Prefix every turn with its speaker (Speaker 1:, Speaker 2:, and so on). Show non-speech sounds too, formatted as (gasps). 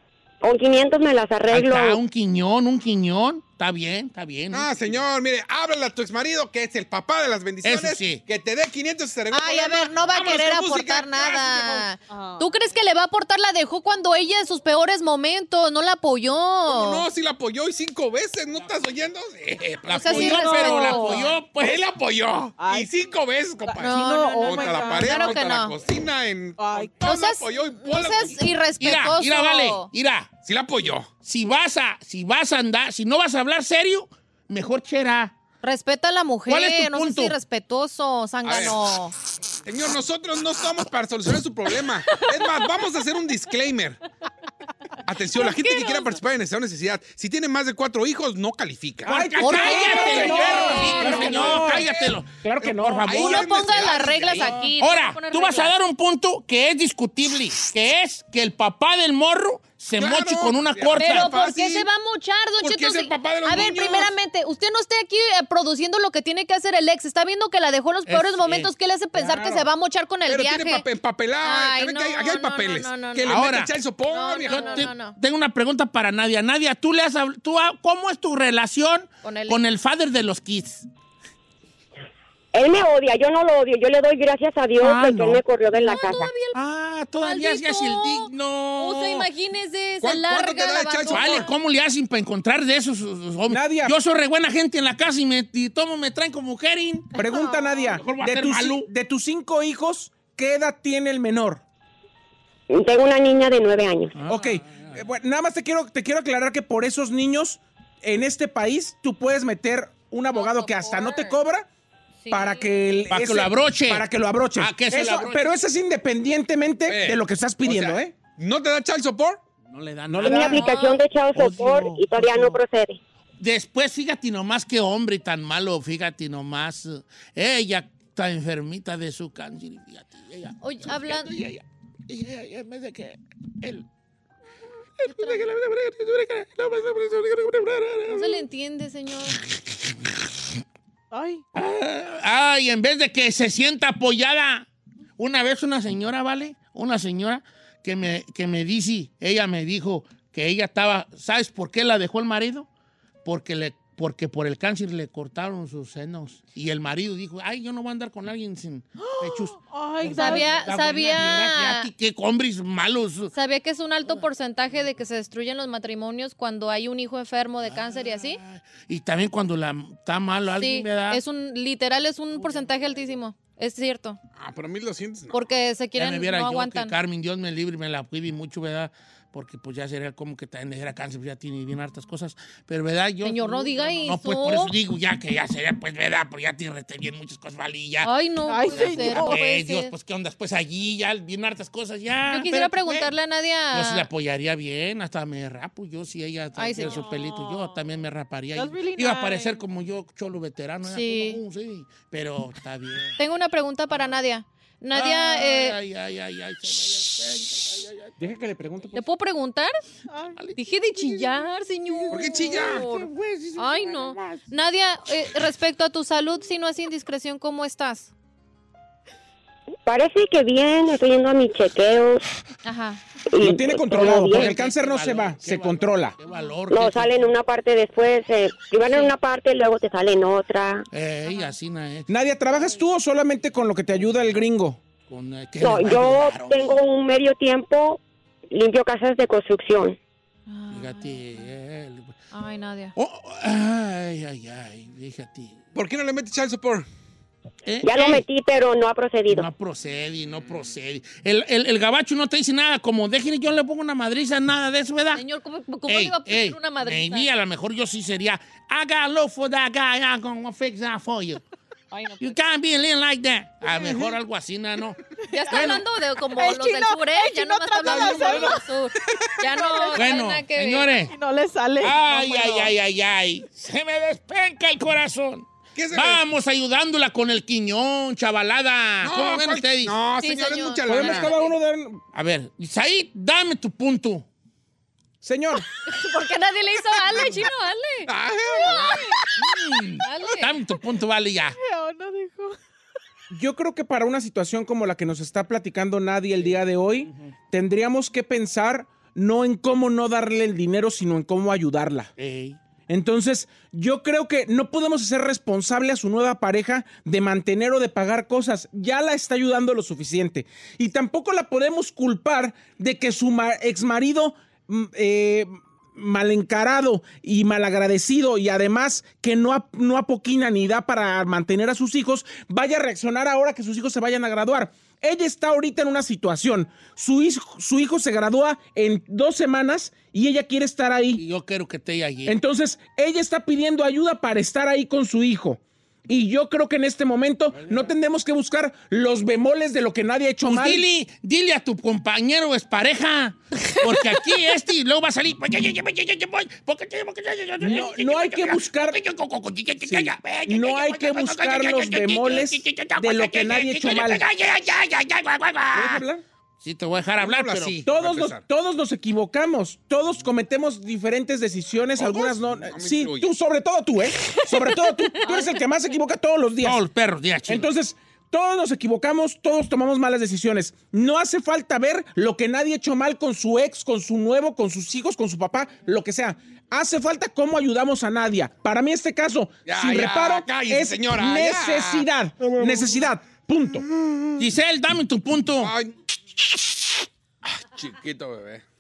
Speaker 1: Con 500 me las
Speaker 2: Ahí
Speaker 1: arreglo.
Speaker 2: está, un quiñón, un quiñón. Está bien, está bien.
Speaker 3: Ah, señor, mire, háblale a tu exmarido, que es el papá de las bendiciones.
Speaker 2: Eso sí.
Speaker 3: Que te dé 500 y
Speaker 4: Ay, a ver, no va a querer aportar nada. ¿Tú crees que le va a aportar? La dejó cuando ella en sus peores momentos, no la apoyó.
Speaker 3: No, sí la apoyó y cinco veces, ¿no estás oyendo? Eh, la
Speaker 4: O sea, sí
Speaker 3: apoyó,
Speaker 4: respetó.
Speaker 3: pero la apoyó, pues él la apoyó. Y cinco veces, compadre.
Speaker 4: No, no, no,
Speaker 3: contra
Speaker 4: oh my
Speaker 3: la
Speaker 4: God.
Speaker 3: pared,
Speaker 4: Claro
Speaker 3: contra
Speaker 4: que
Speaker 3: la
Speaker 4: no.
Speaker 3: cocina, en...
Speaker 4: No
Speaker 3: la
Speaker 4: seas,
Speaker 3: apoyó y
Speaker 4: no
Speaker 3: bola-
Speaker 4: seas irrespetuoso.
Speaker 2: Mira, mira, vale, mira.
Speaker 3: Sí la apoyó.
Speaker 2: Si vas a, si vas a andar, si no vas a hablar serio, mejor chera.
Speaker 4: Respeta a la mujer,
Speaker 2: ¿Cuál es tu
Speaker 4: no seas
Speaker 2: punto?
Speaker 4: irrespetuoso, zángano.
Speaker 3: Señor, nosotros no estamos para solucionar su problema. Es más, vamos a hacer un disclaimer. Atención, la gente que quiera participar en esta necesidad, si tiene más de cuatro hijos, no califica.
Speaker 2: Ay,
Speaker 3: Porque-
Speaker 2: ¿por qué?
Speaker 3: ¡Cállatelo,
Speaker 2: No,
Speaker 3: claro que no,
Speaker 2: cállatelo.
Speaker 3: Claro que no. Por
Speaker 2: favor.
Speaker 4: Uno ponga las reglas aquí. tiene que
Speaker 2: Ahora,
Speaker 4: poner
Speaker 2: tú vas a
Speaker 4: reglas.
Speaker 2: dar un punto que es discutible, que es que el papá del morro se moche con una corta.
Speaker 4: Pero ¿por qué se va a mochar, don
Speaker 2: Porque
Speaker 4: Cheto?
Speaker 2: es el
Speaker 4: Si-
Speaker 2: papá de los
Speaker 4: a ver,
Speaker 2: niños.
Speaker 4: primeramente, usted no esté aquí eh, produciendo lo que tiene que hacer el ex. Está viendo que la dejó en los
Speaker 3: Es-
Speaker 4: peores
Speaker 3: sí,
Speaker 4: momentos. ¿Qué le hace pensar
Speaker 3: claro.
Speaker 4: que se va a mochar con el
Speaker 3: Pero
Speaker 4: viaje?
Speaker 3: tiene papel, papelada.
Speaker 4: Ay,
Speaker 3: que ven que hay-
Speaker 4: no,
Speaker 3: aquí hay
Speaker 4: no, no,
Speaker 3: papeles.
Speaker 4: no, no,
Speaker 3: que
Speaker 4: no.
Speaker 3: le
Speaker 2: Ahora.
Speaker 3: meten chal support, viejo.
Speaker 2: Yo te- Tengo una pregunta para Nadia. Nadia, tú le has habl- tú, ha- ¿cómo es tu relación
Speaker 4: Con el-
Speaker 2: con el father de los kids?
Speaker 1: Él me odia, yo no lo odio, yo le doy gracias a Dios
Speaker 2: Ah,
Speaker 1: de que
Speaker 2: no.
Speaker 1: él me corrió de la casa.
Speaker 2: Ah, todavía
Speaker 4: Maldito.
Speaker 2: es el digno.
Speaker 4: O sea, imagínese, se
Speaker 2: ¿Cuán-
Speaker 4: larga la bandona.
Speaker 2: Vale, ¿cómo le hacen para encontrar de esos sus- sus hombres? Yo soy re buena gente en la casa y me y tomo, me traen como mujerín.
Speaker 5: Pregunta Nadia,
Speaker 2: Mejor voy a
Speaker 5: de
Speaker 2: ser
Speaker 5: tus,
Speaker 2: malo.
Speaker 5: de tus cinco hijos, ¿qué edad tiene el menor?
Speaker 1: Tengo una niña de nueve años.
Speaker 2: Ah.
Speaker 5: Ok, eh, bueno, nada más te quiero, te quiero aclarar que por esos niños, en este país, tú puedes meter un abogado que hasta no te cobra para que el-
Speaker 2: Para que
Speaker 5: ese-
Speaker 2: lo abroche.
Speaker 5: Para que lo abroche.
Speaker 2: Ah, que se lo
Speaker 5: Eso-
Speaker 2: abroche.
Speaker 5: Pero eso es independientemente de lo que estás pidiendo, ¿eh?
Speaker 3: ¿No te da child support?
Speaker 2: No le dan,
Speaker 1: No
Speaker 2: no le dan.
Speaker 1: aplicación de Chao Sopor y todavía no procede.
Speaker 2: Después, fíjate nomás qué hombre tan malo, fíjate nomás. eh, Ella está enfermita de su cáncer, y fíjate, ella.
Speaker 4: Oye, hablando.
Speaker 2: Y ella, y ella, y en vez de que él.
Speaker 4: No se le entiende, señor.
Speaker 6: Ay.
Speaker 2: Ay, en vez de que se sienta apoyada. Una vez una señora, ¿vale? Una señora que me, que me dice, ella me dijo que ella estaba, ¿sabes por qué la dejó el marido? Porque le porque por el cáncer le cortaron sus senos y el marido dijo, "Ay, yo no voy a andar con alguien
Speaker 4: (gasps)
Speaker 2: sin pechos." Pues,
Speaker 6: Ay,
Speaker 4: Sabía,
Speaker 2: Está buena, mira,
Speaker 4: sabía.
Speaker 2: fíjate, Qué hombres malos.
Speaker 4: Sabía que es un alto porcentaje de que se destruyen los matrimonios cuando hay un hijo enfermo de cáncer y así.
Speaker 2: Y también cuando la está malo Ah, alguien,
Speaker 4: Sí,
Speaker 2: ¿verdad?
Speaker 4: es un literal es un porcentaje altísimo. Es cierto,
Speaker 3: Ah, pero 1200 no.
Speaker 4: porque se
Speaker 2: Ya
Speaker 4: quieren
Speaker 2: me viera
Speaker 4: no
Speaker 2: yo
Speaker 4: aguantan.
Speaker 2: que Carmen, Dios me libre, me la cuide mucho, ¿verdad? Porque pues ya sería como que también era cáncer, pues, ya tiene bien hartas cosas. Pero, ¿verdad? Yo,
Speaker 4: Señor, no diga
Speaker 2: No, pues por
Speaker 4: eso.
Speaker 2: eso digo ya que ya sería, pues, ¿verdad? Pues ya tiene rete bien muchas cosas, ¿vale? Y ya.
Speaker 4: Ay, no Ay, puede
Speaker 2: Ya,
Speaker 4: ser, no
Speaker 2: pues,
Speaker 4: puede
Speaker 2: Dios,
Speaker 4: ser.
Speaker 2: pues, ¿qué onda? Pues allí ya bien hartas cosas, ya.
Speaker 4: Yo quisiera
Speaker 2: Espérate, pues.
Speaker 4: preguntarle a
Speaker 2: Yo sí le
Speaker 4: Nadia.
Speaker 2: apoyaría bien, hasta me rapo yo, si ella
Speaker 4: Ay,
Speaker 2: tiene
Speaker 4: sí.
Speaker 2: su pelito, yo también me raparía.
Speaker 4: That's
Speaker 2: Y-
Speaker 4: really
Speaker 2: Iba a
Speaker 4: nice.
Speaker 2: parecer como yo, cholo veterano. ¿verdad?
Speaker 4: Sí.
Speaker 2: Uh, sí, pero está bien.
Speaker 4: Tengo una pregunta para Nadia. Nadia,
Speaker 2: Ay,
Speaker 4: eh,
Speaker 2: Ah. ay, ay, ay, ay, se me- ay, ay, ay.
Speaker 5: Deja que le pregunte.
Speaker 4: ¿le puedo preguntar? Dije de chillar, señor. ¿Por qué
Speaker 3: chillar?
Speaker 4: Ay, no. Nadia, eh, respecto a tu salud, si no es indiscreción, ¿cómo estás?
Speaker 1: Parece que bien, estoy yendo a mis chequeos.
Speaker 4: Ajá.
Speaker 5: Lo tiene controlado,
Speaker 1: todavía-
Speaker 5: porque el cáncer no se va, se controla.
Speaker 1: No, sale en una parte después, eh, primero en una parte, luego te sale en otra.
Speaker 2: Ey, así no es.
Speaker 5: Nadia, ¿trabajas tú o solamente con lo que te ayuda el gringo?
Speaker 2: Con, eh, que
Speaker 1: No,
Speaker 2: le
Speaker 1: yo
Speaker 2: ayudaron.
Speaker 1: tengo un medio tiempo, limpio casas de construcción.
Speaker 2: Fíjate, él.
Speaker 4: Ay, Nadia.
Speaker 2: Oh, ay, ay, ay, fíjate.
Speaker 3: ¿Por qué no le metes child support?
Speaker 2: Eh,
Speaker 1: Ya lo
Speaker 2: eh,
Speaker 1: metí, pero no ha procedido.
Speaker 2: No procede, no procede. El, el, el gabacho no te dice nada, como déjenme, yo le pongo una madriza, nada de eso, ¿verdad?
Speaker 4: Señor, ¿cómo, cómo
Speaker 2: Ey,
Speaker 4: le iba a poner
Speaker 2: ey,
Speaker 4: una madre?
Speaker 2: maybe a lo mejor yo sí sería, I got love for that guy, I'm gonna fix that for you.
Speaker 4: Ay, no.
Speaker 2: You can't be living like that. A lo mejor algo así, na, ¿no?
Speaker 4: Ya está hablando de como
Speaker 6: El
Speaker 4: los del
Speaker 6: chino-
Speaker 4: sur, ¿eh?
Speaker 6: el
Speaker 4: Ya
Speaker 6: chino
Speaker 4: no está
Speaker 6: trata de
Speaker 4: hablando como los del sur. pues Ya (laughs) no.
Speaker 2: Bueno,
Speaker 4: tiene nada que ver.
Speaker 2: señores.
Speaker 6: No le sale.
Speaker 2: Ay,
Speaker 6: No, bueno.
Speaker 2: ay, ay, ay, ay. Se (laughs) me despenca el corazón.
Speaker 3: se le-
Speaker 2: Vamos ayudándola con el quiñón, chavalada.
Speaker 3: No,
Speaker 2: ¿Cómo ven
Speaker 3: ¿cuál-
Speaker 2: ustedes?
Speaker 3: no, Sí, señor, es señor. mucha lana.
Speaker 5: Podemos cada uno dar...
Speaker 2: A ver, Isaí, dame tu punto.
Speaker 5: Señor,
Speaker 4: ¿Por qué nadie le hizo Ale, chino?
Speaker 2: (laughs)
Speaker 4: Ale. Ale.
Speaker 2: dame tu punto, vale, ya.
Speaker 6: No dijo.
Speaker 5: Yo creo que para una situación como la que nos está platicando nadie el día de hoy, tendríamos que pensar no en cómo no darle el dinero, sino en cómo ayudarla.
Speaker 2: Ey.
Speaker 5: Entonces, yo creo que no podemos hacer responsable a su nueva pareja de mantener o de pagar cosas. Ya la está ayudando lo suficiente. Y tampoco la podemos culpar de que su ma- exmarido mm, eh, mal encarado y malagradecido y además que no, ap- no apoquina ni da para mantener a sus hijos, vaya a reaccionar ahora que sus hijos se vayan a graduar. Ella está ahorita en una situación. Su hijo, su hijo se gradúa en dos semanas y ella quiere estar ahí.
Speaker 2: yo quiero que esté allí.
Speaker 5: Entonces, ella está pidiendo ayuda para estar ahí con su hijo. Y yo creo que en este momento no tendremos que buscar los bemoles de lo que nadie ha hecho mal.
Speaker 2: Pues dile, dile a tu compañero es pareja. Porque aquí este y luego va a salir. No,
Speaker 5: no hay que buscar- No hay que buscar
Speaker 2: (laughs)
Speaker 5: los bemoles de lo que nadie ha hecho mal.
Speaker 2: Sí, te voy a dejar hablar, pero
Speaker 5: todos, nos, todos nos equivocamos, todos cometemos diferentes decisiones, algunas no. sí, tú, sobre todo tú, ¿eh? Sobre todo
Speaker 2: (laughs)
Speaker 5: tú, tú eres el que más se equivoca todos los días. Todos
Speaker 2: los perros, días,
Speaker 5: Entonces, todos nos equivocamos, todos tomamos malas decisiones. No hace falta ver lo que nadie ha hecho mal con su ex, con su nuevo, con sus hijos, con su papá, lo que sea. Hace falta cómo ayudamos a Nadia. Para mí este caso,
Speaker 2: Ya,
Speaker 5: sin
Speaker 2: ya,
Speaker 5: reparo,
Speaker 2: cállese,
Speaker 5: es
Speaker 2: señora, ya.
Speaker 5: necesidad. Necesidad. Punto.
Speaker 2: Giselle, dame tu punto.
Speaker 3: Chiquito bebé.